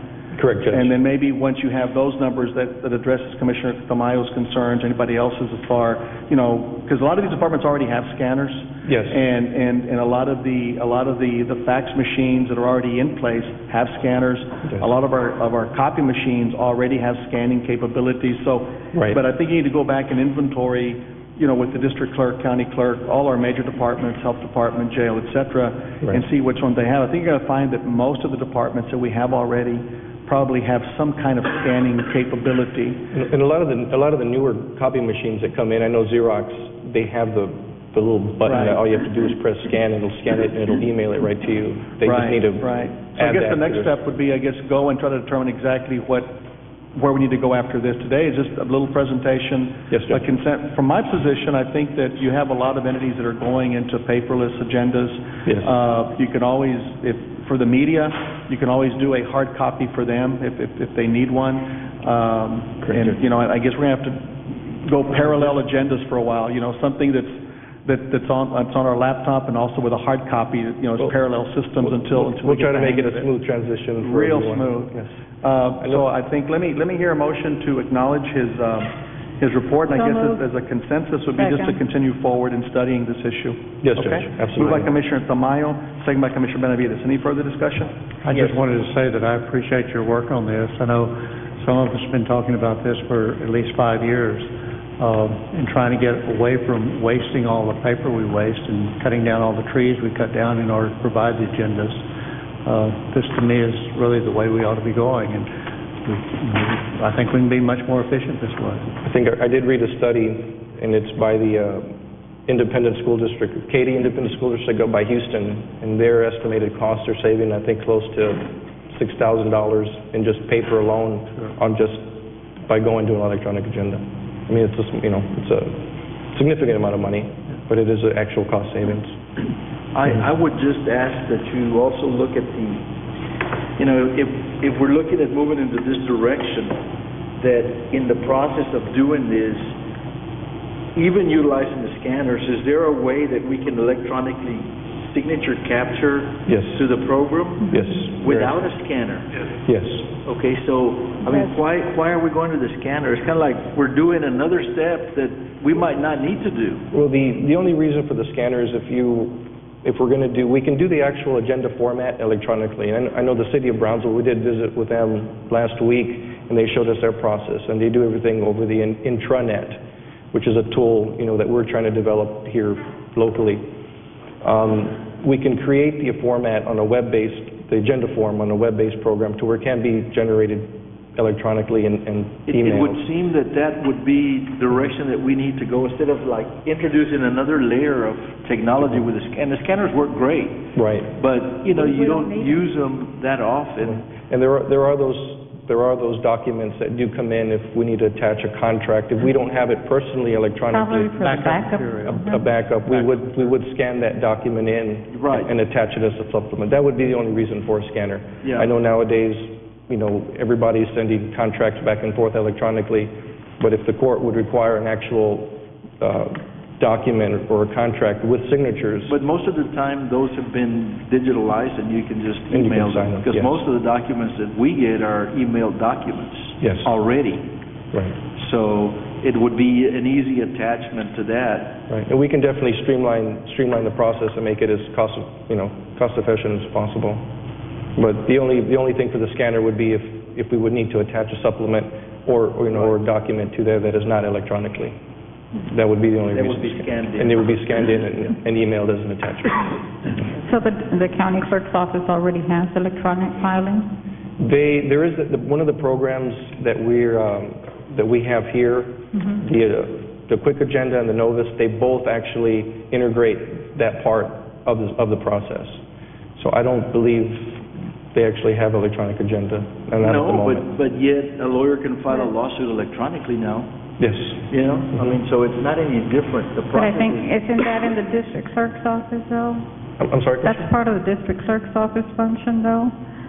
And Correct, Judge. then maybe once you have those numbers that, that addresses Commissioner Tamayo's concerns, anybody else's as far, you know, because a lot of these departments already have scanners. Yes. And, and, and a lot of the, a lot of the, the fax machines that are already in place have scanners. A Yes. lot of our, of our copy machines already have scanning capabilities, so. Right. But I think you need to go back and inventory, you know, with the district clerk, county clerk, all our major departments, health department, jail, et cetera, and Right. see which ones they have. I think you're going to find that most of the departments that we have already probably have some kind of scanning capability. And and a lot of the, a lot of the newer copy machines that come in, I know Xerox, they have the, the little button Right. that all you have to do is press scan, and it'll scan it, and it'll email it right to you. They just need to Right, right. So I add guess that the to next their- step would be, I guess, go and try to determine exactly what, where we need to go after this. Today is just a little presentation. Yes, A Judge. consent, from my position, I think that you have a lot of entities that are going into paperless agendas. Yes. Uh, You can always, if, for the media, you can always do a hard copy for them if, if, if they need one. Um, Correct, And, Judge. you know, I I guess we're going to have to go parallel agendas for a while, you know, something that's, that- that's on, that's on our laptop and also with a hard copy, you know, it's Well, parallel systems until, until we We'll get try to the make hang of it a smooth transition for Real everyone. smooth. Yes. Uh, So I think, let me, let me hear a motion to acknowledge his, um, his report, and I So guess moved. as- as a consensus would be just to Second. continue forward in studying this issue. Yes, Judge, Okay? Moved by absolutely. Commissioner Tamayo, second by Commissioner Benavides. Any further discussion? I just wanted to say that I appreciate your work on this. I know some of us have been talking about this for at least five years, um, and trying to get away from wasting all the paper we waste and cutting down all the trees we cut down in order to provide the agendas. Uh, This, to me, is really the way we ought to be going, and we- I think we can be much more efficient this way. I think I I did read a study, and it's by the uh, Independent School District, Katy Independent School District up by Houston, and their estimated costs are saving, I think, close to $6,000 in just paper alone on just, by going to an electronic agenda. I mean, it's just, you know, it's a significant amount of money, but it is an actual cost savings. I, I would just ask that you also look at the, you know, if, if we're looking at moving into this direction, that in the process of doing this, even utilizing the scanners, is there a way that we can electronically signature capture Yes. to the program Yes. without a scanner? Yes. Okay, so, I mean, Yes. why, why are we going to the scanner? It's kind of like we're doing another step that we might not need to do. Well, the, the only reason for the scanner is if you, if we're going to do, we can do the actual agenda format electronically. And I know the city of Brownsville, we did visit with them last week, and they showed us their process, and they do everything over the in- intranet, which is a tool, you know, that we're trying to develop here locally. Um, we can create the format on a web-based, the agenda form on a web-based program to where it can be generated electronically and, and It- It emailed. would seem that that would be direction that we need to go, instead of like introducing another layer of technology with the scan, and the scanners work great, Right. but, you know, We you don't don't need use them that often. And there are, there are those, there are those documents that do come in if we need to attach a contract. If we don't have it personally Probably electronically, for the Backup backup. material. a a backup, we would, we would scan that document in. Right. And attach it as a supplement. That would be the only reason for a scanner. Yeah. I know nowadays, you know, everybody's sending contracts back and forth electronically, but if the court would require an actual, uh, document or a contract with signatures, But most of the time, those have been digitalized and you can just And you can email sign them. them, Because yes. most of the documents that we get are emailed documents. Yes. Already. right. So it would be an easy attachment to that. Right, and we can definitely streamline, streamline the process and make it as cost, you know, cost-efficient as possible. But the only, the only thing for the scanner would be if, if we would need to attach a supplement or, or, you know, or a document to there that is not electronically. That would be the only That reason. would be scanned in. And it would be scanned in and and emailed as an attachment. So the, the county clerk's office already has electronic filing? They, there is, the- one of the programs that we're, um, that we have here, the, uh, the Quick Agenda and the Novus, they both actually integrate that part of, the- of the process. So I don't believe they actually have electronic agenda, and not at the No, but, moment. but yet a lawyer can file a lawsuit electronically now, Yes, you know? I mean, so it's not any different. The But I process is... think, isn't that in the district clerk's office though? I'm I'm sorry, That's Commissioner? part of the district clerk's office function though?